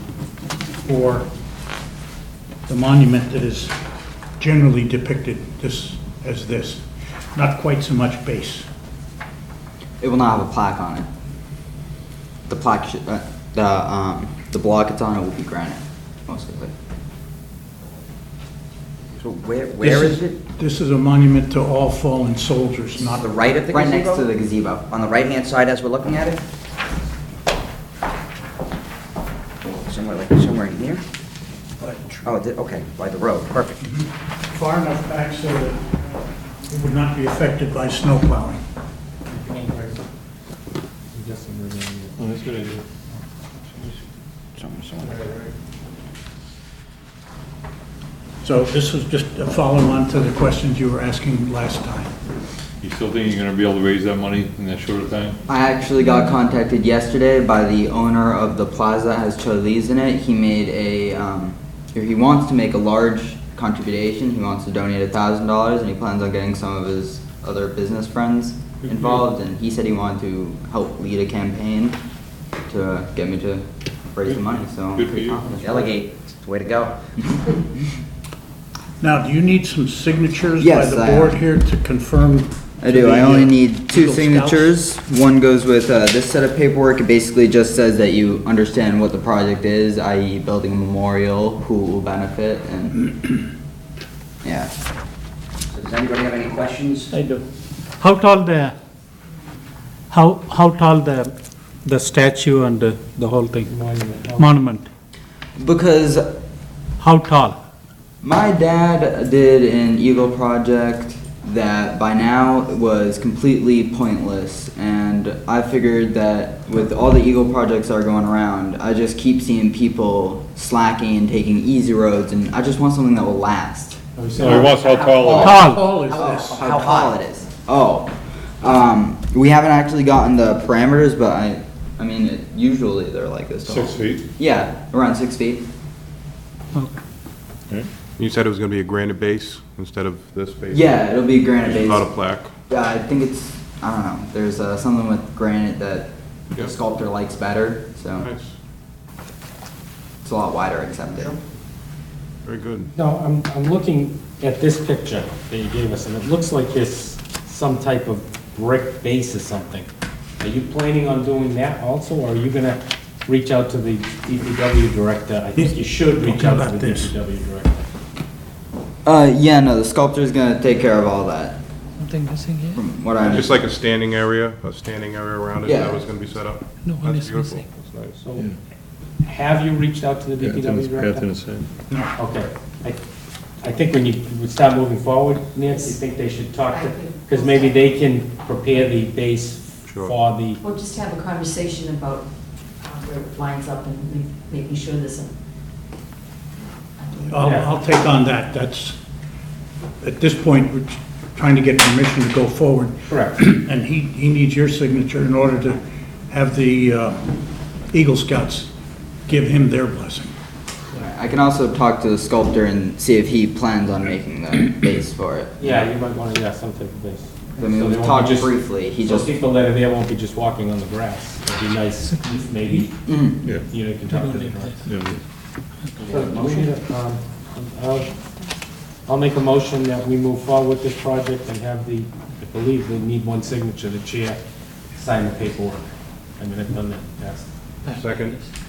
or the monument that is generally depicted this, as this. Not quite so much base. It will not have a plaque on it. The plaque, should- uh, the, um, the block it's on it will be granite, most likely. So where, where This is it? This is a monument to all fallen soldiers, On not the right of the Right next to gazebo? the gazebo. On the right-hand side as we're looking at it? Somewhere like, somewhere in here? Oh, the- okay, by the road, perfect. Far enough back so that it would not be affected by snow plowing. Oh, that's a good idea. Somewhere, somewhere. So this was just a follow-on to the questions you were asking last time. You still think you're gonna be able to raise that money in that short of time? I actually got contacted yesterday by the owner of the plaza that has Cholis in it. He made a, um, or he wants to make a large contribution. He wants to donate a thousand dollars and he plans on getting some of his other business friends Good involved. And he said he wanted to help lead a campaign to get me to raise the money, so. I'm Good for pretty you. confident. Delegate, it's the way to go. Now, do you need some signatures by Yes, the I am. board here to confirm? I to do, the, I uh, only need two Eagle Scouts? signatures. One goes with uh, this set of paperwork, it basically just says that you understand what the project is, i.e. building a memorial, who will benefit, and, yeah. So Does anybody have any questions? I do. How tall the, how, how tall the, the statue and the the whole thing? Monument. Because How tall? my dad did an Eagle project that by now was completely pointless, and I figured that with all the Eagle projects that are going around, I just keep seeing people slacking and taking easy roads, and I just want something that will last. No, he wants how tall it is. How Tall. tall is Oh. this? how tall it is. Oh, um, we haven't actually gotten the parameters, but I, I mean, it- usually they're like this tall. Six feet. Yeah, around six feet. You said it was going to be a granite base instead of this base? Yeah, it'll be granite It's base. Not a plaque? Yeah, I think it's, I don't know, there's uh, something with granite that the Yep. sculptor likes better, so Nice, it's a lot wider accepted. very good. No, I'm, I'm looking at this picture that you gave us, and it looks like there's some type of brick base or something. Are you planning on doing that also, or are you gonna reach out to the DPW director? I think you should reach Talking out about to the this. DPW director. Uh, yeah, no, the sculptor's gonna take care of all that, Something missing here? from what I Just like a standing area, a standing area around it, Yeah. that was going to be set up? No one That's is beautiful. missing. That's nice. So, have you reached out to the DPW director? Okay. I, I think when you would start moving forward, Nancy, you think they should talk to, because maybe they can prepare the base Sure. for the We'll just have a conversation about uh, where it lines up and ma- making sure there's a... I'll, I'll take on that, that's, at this point, we're trying to get permission to go forward. Correct. And he, he needs your signature in order to have the uh, Eagle Scouts give him their blessing. I can also talk to the sculptor and see if he plans on making the base for it. Yeah, you might want to, yeah, some type of base. I mean, So we they won't talked be just- briefly, he just- So people that are there won't be just walking on the grass. It'd be nice if maybe, you know, can talk to them. right? um, I'll make a motion that we move forward with this project and have the, I believe they need one signature, the chair, sign the paperwork. I mean, I've done that, yes. Second?